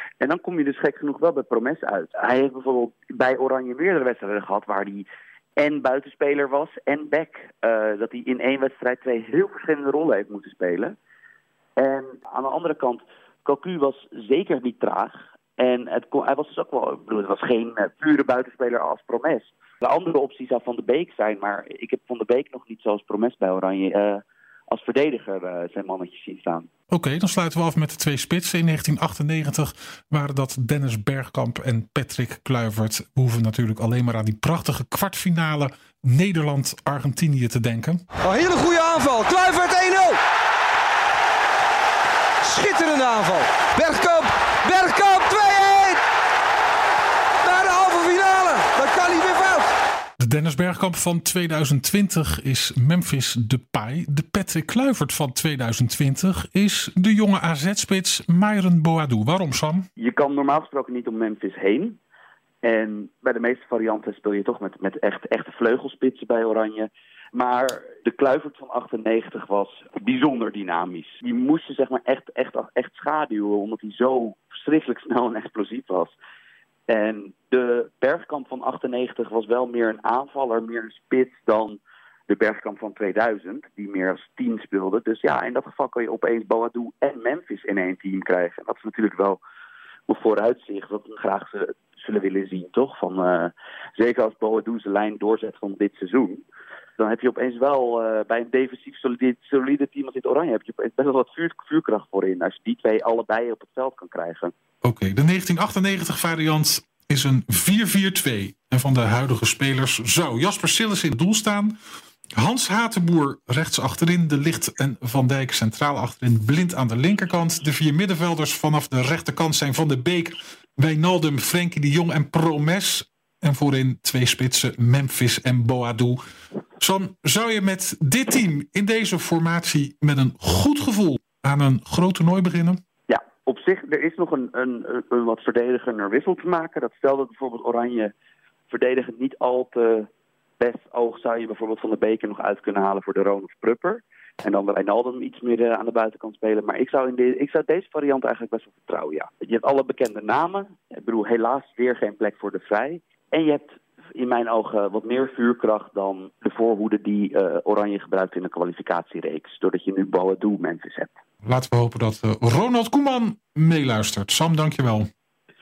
En dan kom je dus gek genoeg wel bij Promes uit. Hij heeft bijvoorbeeld bij Oranje meerdere wedstrijden gehad waar hij en buitenspeler was en back. Uh, dat hij in één wedstrijd twee heel verschillende rollen heeft moeten spelen. En aan de andere kant, Cocu was zeker niet traag. En het kon, hij was dus ook wel, ik bedoel, het was geen uh, pure buitenspeler als Promes. De andere optie zou Van de Beek zijn, maar ik heb Van de Beek nog niet zoals Promes bij Oranje uh, als verdediger uh, zijn mannetjes zien staan. Oké, okay, dan sluiten we af met de twee spitsen. In 1998 waren dat Dennis Bergkamp en Patrick Kluivert. We hoeven natuurlijk alleen maar aan die prachtige kwartfinale Nederland-Argentinië te denken. Een hele goede aanval. Kluivert 1-0. Schitterende aanval. Bergkamp, Bergkamp 2-1. Naar de halve finale. Dat kan niet meer fout. De Dennis Bergkamp van 2020 is Memphis Depay. De Patrick Kluivert van 2020 is de jonge AZ-spits Myron Boadou. Waarom, Sam? Je kan normaal gesproken niet om Memphis heen. En bij de meeste varianten speel je toch met, met echt, echte vleugelspitsen bij Oranje. Maar de Kluivert van 98 was bijzonder dynamisch. Die moest je zeg maar echt, echt, echt schaduwen, omdat hij zo verschrikkelijk snel en explosief was. En de Bergkamp van 98 was wel meer een aanvaller, meer een spits dan de Bergkamp van 2000, die meer als team speelde. Dus ja, in dat geval kan je opeens Boadou en Memphis in één team krijgen. En dat is natuurlijk wel een vooruitzicht wat we graag zullen willen zien, toch? Van, uh, zeker als Boadou zijn lijn doorzet van dit seizoen. Dan heb je opeens wel uh, bij een defensief solide, solide, team als dit Oranje... heb je opeens best wel wat vuur, vuurkracht voorin. Als je die twee allebei op het veld kan krijgen. Oké, de 1998 variant is een 4-4-2. En van de huidige spelers zou Jasper Sillis in het doel staan. Hans Hatenboer rechts achterin, De Licht en Van Dijk centraal achterin, Blind aan de linkerkant. De vier middenvelders vanaf de rechterkant zijn Van de Beek, Wijnaldum, Frenkie de Jong en Promes. En voorin twee spitsen, Memphis en Boadou. Sam, zou je met dit team in deze formatie met een goed gevoel aan een groot toernooi beginnen? Ja, op zich, er is nog een, een, een wat verdedigender wissel te maken. Dat stelde bijvoorbeeld Oranje verdedigend niet al te best oog zou je bijvoorbeeld van de beker nog uit kunnen halen voor de Roon Prupper. En dan Wijnaldum iets meer eh, aan de buitenkant spelen. Maar ik zou, in de, ik zou deze variant eigenlijk best wel vertrouwen, ja. Je hebt alle bekende namen. Ik bedoel, helaas weer geen plek voor de Vrij. En je hebt in mijn ogen wat meer vuurkracht dan de voorhoede die uh, Oranje gebruikt in de kwalificatiereeks. Doordat je nu Boadu Memphis hebt. Laten we hopen dat uh, Ronald Koeman meeluistert. Sam, dankjewel.